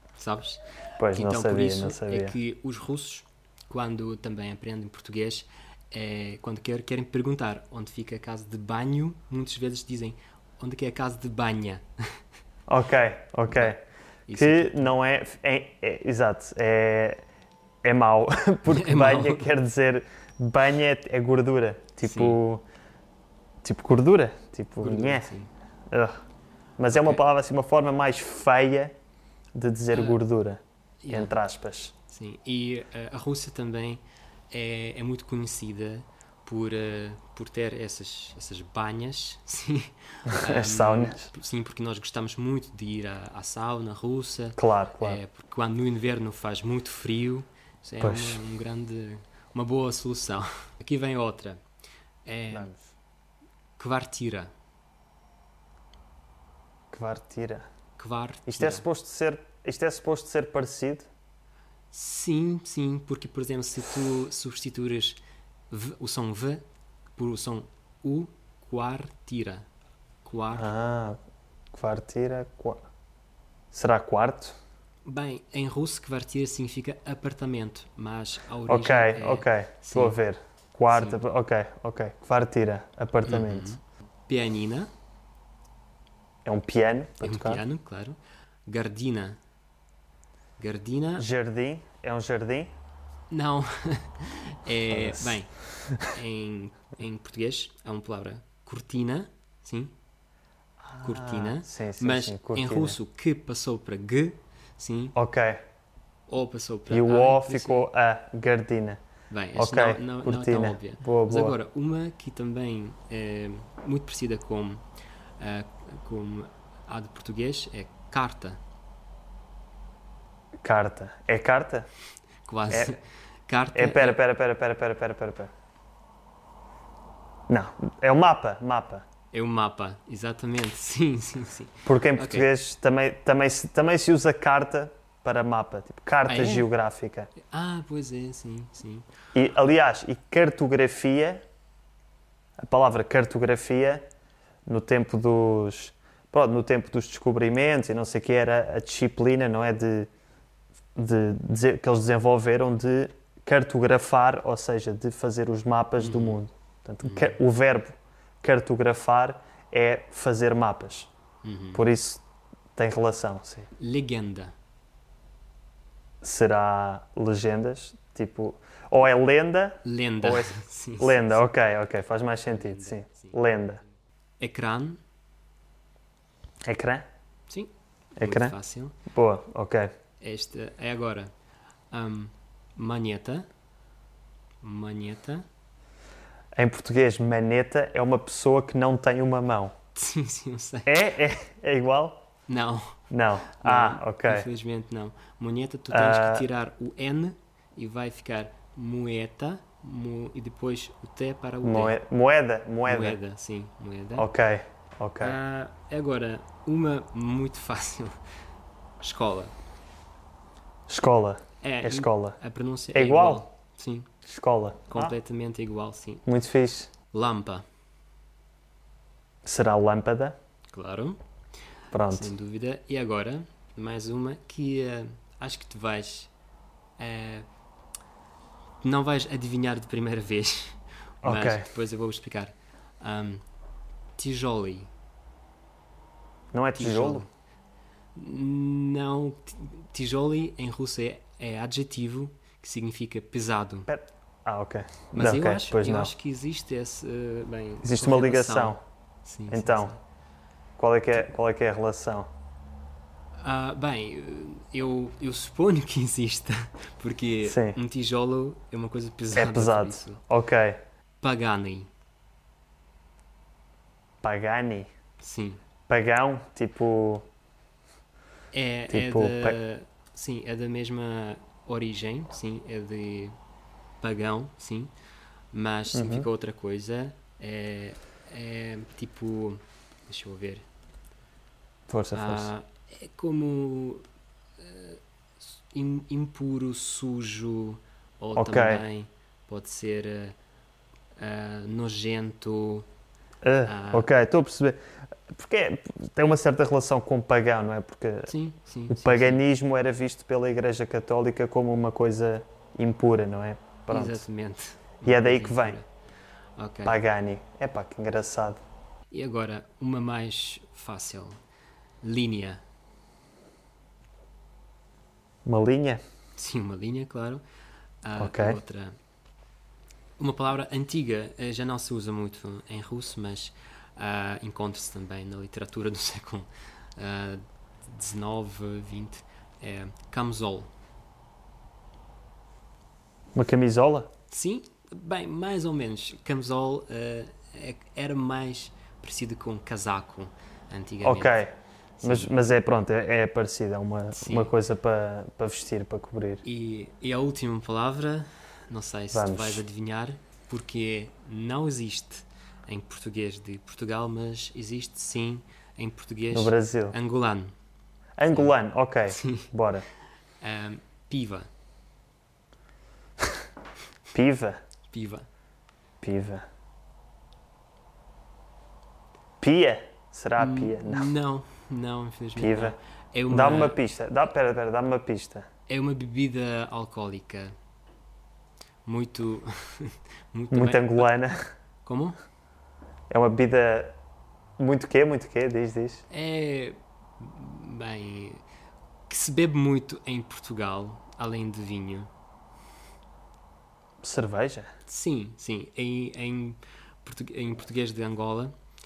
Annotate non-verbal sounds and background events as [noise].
sabes? Pois, então não sabia, por isso não sabia. é que os russos, quando também aprendem português, eh, quando quer- querem perguntar onde fica a casa de banho, muitas vezes dizem onde que é a casa de banha. Ok, ok. Ah, Isso Que não é, é- é- Exato, é, é mau. [laughs] Porque É mau. banha quer dizer. Banha é, é gordura. Tipo. Tipo gordura. Tipo. Gordura, nhé. sim. Ugh. Mas é uma Ok. palavra, assim, uma forma mais feia de dizer Ah. gordura. Yeah. Entre aspas. Sim, e eh, a Rússia também é, é muito conhecida por, eh, por ter essas, essas banhas, [laughs] sim. Ah, [laughs] As saunas. Sim, porque nós gostamos muito de ir à, à sauna russa, Claro, claro. eh, porque quando no inverno faz muito frio, isso é Pois. uma, um grande, uma boa solução. [laughs] Aqui vem outra, é Vamos. kvartira. Kvartira. Kvartira. Isto é, suposto ser, isto é suposto ser parecido? Sim, sim, porque, por exemplo, se tu substituires v- o som V por, são U, quartira. Quar... Ah, quartira. qua- Será quarto? Bem, em russo, kvartira significa apartamento, mas a origem Ok, é... ok. Estou a sim. Uhum. ver. Quarto, apa- ok, ok. Quartira, apartamento. Pianina, É um piano para é um tocar. piano, claro. Gardina. Gardina, Jardim, é um jardim. [laughs] não. é, bem, em, em português há uma palavra cortina, sim, cortina. Ah, Sim, sim, mas sim, em cortina. russo que passou para g, sim, Ok. ou passou para E o a, O por isso- ficou A, gardina. Bem, esta Ok, não, não, não é tão cortina. óbvia. Boa, Mas boa. agora, uma que também é muito parecida com, ah, com a de português é carta, Carta. É carta? quase. [laughs] Carta É, pera, pera, pera, pera, pera, pera, pera, pera. Não, é o mapa, mapa. é o mapa, exatamente, [laughs] sim, sim, sim. Porque em Ok. português também, também, se, também se usa carta para mapa, tipo carta Ah, é? geográfica. Ah, pois é, sim, sim. E, aliás, e cartografia, a palavra cartografia, no tempo dos, pronto, no tempo dos descobrimentos e não sei o que, era a disciplina, não é, de, de, de- que eles desenvolveram de cartografar, ou seja, de fazer os mapas do mundo. Portanto, ca- o verbo cartografar é fazer mapas. Por isso tem relação, sim Legenda. será legendas, tipo, ou é lenda, Lenda. Ou é- [laughs] Sim, sim, lenda, ok, ok, faz mais sentido, sim, sim. lenda. sim. Ecrã. Ecrã? Sim. Ecrã. Muito fácil. Boa, ok. Esta é agora. Ahm, maneta. Maneta. Em português, maneta é uma pessoa que não tem uma mão. [laughs] Sim, sim, eu sei. É? É, é igual? Não. Não. Ah, não, ok. Infelizmente não. Moneta, tu tens Ah. que tirar o N e vai ficar moeta mu- e depois o T para o D. Moe- Moeda, moeda. Moeda, sim, moeda. Ok, ok. Ah, agora, uma muito [laughs] fácil. Escola. Escola, É, é escola, A pronúncia É é, igual? Sim, escola. Ah, completamente igual, sim. muito fixe. Lampa, Será lâmpada? claro, Pronto. sem dúvida. E agora, mais uma que eh, acho que tu vais. eh, não vais adivinhar de primeira vez, [laughs] mas Ok. depois eu vou explicar. Ahm, tijoli. Não é tijolo? Não, ti- tijoli em russo é, é adjetivo que significa pesado. Pera- Ah, ok. Mas ok, eu, acho, pois eu não. acho que existe esse. eh, Bem, Existe uma correlação. ligação. Sim, sim, Então, sim. qual é que é, qual é, que é a relação? Ah, bem, eu, eu suponho que exista, porque Sim. um tijolo é uma coisa pesada. por pesado. isso. Ok. Pagani, Pagani? sim. Pagão? Tipo. É, Tipo, é da, sim, é da mesma origem, sim, é de pagão, sim, mas Uhum. significa outra coisa. É, é tipo, deixa eu ver, Força, Ah, é como eh, im- impuro, sujo, ou Ok. também pode ser eh, ah, nojento. Ah, ah. ok, estou a perceber. Porque é- tem uma certa relação com pagão, não é? Porque Sim, sim. o sim, paganismo era visto pela Igreja Católica como uma coisa impura, não é? sim. Pronto. Exatamente. E é daí Uma que coisa vem. impura. Ok. Pagani. Epá, que engraçado. E agora, uma mais fácil. Linha. Uma linha? Sim, uma linha, claro. Ah, Ok. Outra. Uma palavra antiga, eh, já não se usa muito em russo, mas ah, encontra-se também na literatura do [laughs] século XIX, XX. É camisole. Uma camisola? Sim, bem, mais ou menos. Camisole eh, é- era mais parecido com casaco antigamente. Ok. Mas, mas é pronto, é, é parecida, é uma, Sim. uma coisa para para vestir, para cobrir. E, e a última palavra, não sei se tu Vamos. vais adivinhar, porque não existe em português de Portugal, mas existe sim em português No Brasil. angolano. Angolano, ok. Bora. Ahm, piva, Piva? piva. Piva. Pia? Será a Hum, pia? Não. Não, não, infelizmente. Piva. não. É uma, Dá-me uma pista. Dá, pera, pera, dá-me uma pista. é uma bebida alcoólica muito. [laughs] muito, Muito bem- angolana. Como? É uma bebida muito quê? Muito quê? Diz, diz. É. Bem. Que se bebe muito em Portugal, além de vinho. Cerveja? Sim, sim. Em, em, portu- em português de Angola